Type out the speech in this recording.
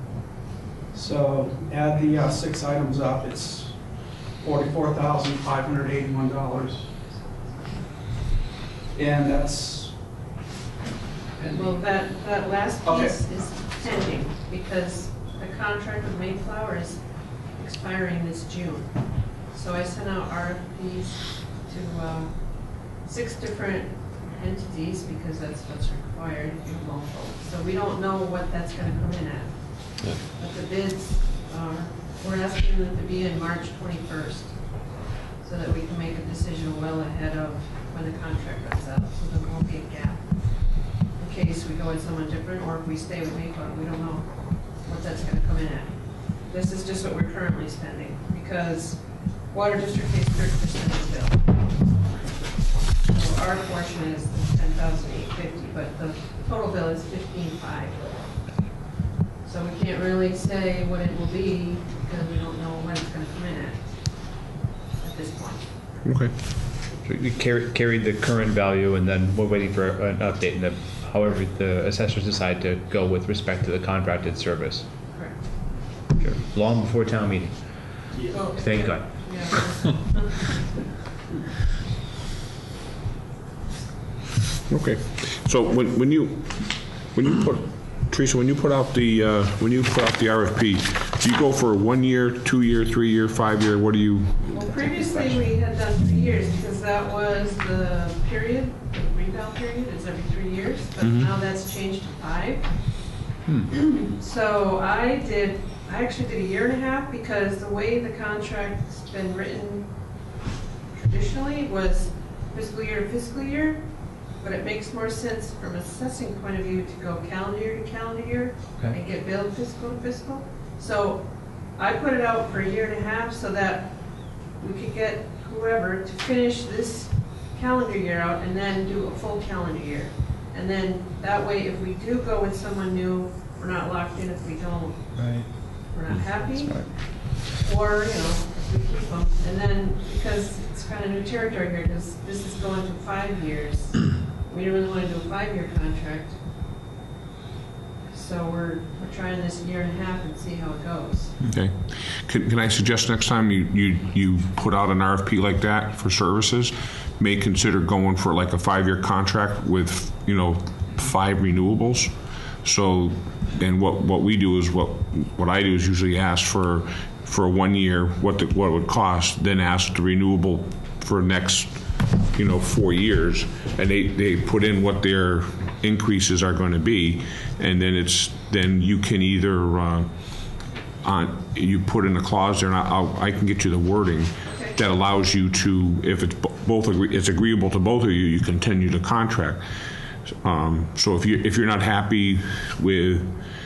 So add the uh, six items up, it's forty-four thousand five hundred eighty-one dollars. And that's, Well, that, that last Okay. piece is pending, because the contract with Mayflower is expiring this June. So I sent out RFPs to, uh, six different entities, because that's what's required in local. So we don't know what that's gonna come in at. Yeah. But the bids are, we're asking them to be in March twenty-first, so that we can make a decision well ahead of when the contract runs out, so there won't be a gap. In case we go with someone different, or if we stay with Mayflower, we don't know what that's gonna come in at. This is just what we're currently spending, because water district pays thirty percent of the bill. So our portion is ten thousand eight fifty, but the total bill is fifteen-five. So we can't really say what it will be, because we don't know when it's gonna come in at, at this point. Okay. So you carry, carried the current value and then we're waiting for an update and the, however the assessors decide to go with respect to the contracted service. Correct. Sure. Long before town meeting. Well, Thank God. Yeah. Okay, so when, when you, when you put, Teresa, when you put out the, uh, when you put out the RFP, do you go for a one-year, two-year, three-year, five-year, what do you, Well, previously, we had done three years, because that was the period, the reval period, is every three years, but now that's changed to five. So I did, I actually did a year and a half, because the way the contract's been written traditionally was fiscal year to fiscal year, but it makes more sense from assessing point of view to go calendar year to calendar year Okay. and get billed fiscal to fiscal. So I put it out for a year and a half so that we could get whoever to finish this calendar year out and then do a full calendar year. And then that way, if we do go with someone new, we're not locked in if we don't, Right. we're not mm-hmm. happy. Or, you know, we keep them. And then, because it's kind of new territory here, because this is going to five years. We didn't really want to do a five-year contract. So we're, we're trying this year and a half and see how it goes. okay? Can, can I suggest next time you, you, you put out an RFP like that for services, may consider going for like a five-year contract with, you know, five renewables? So, and what, what we do is, what, what I do is usually ask for, for one year, what the, what it would cost, then ask the renewable for next, you know, four years, and they, they put in what their increases are gonna be, and then it's, then you can either, uh, on, you put in a clause there, and I'll, I can get you the wording that allows you to, if it's both, agree- it's agreeable to both of you, you continue the contract. Um, so if you, if you're not happy with,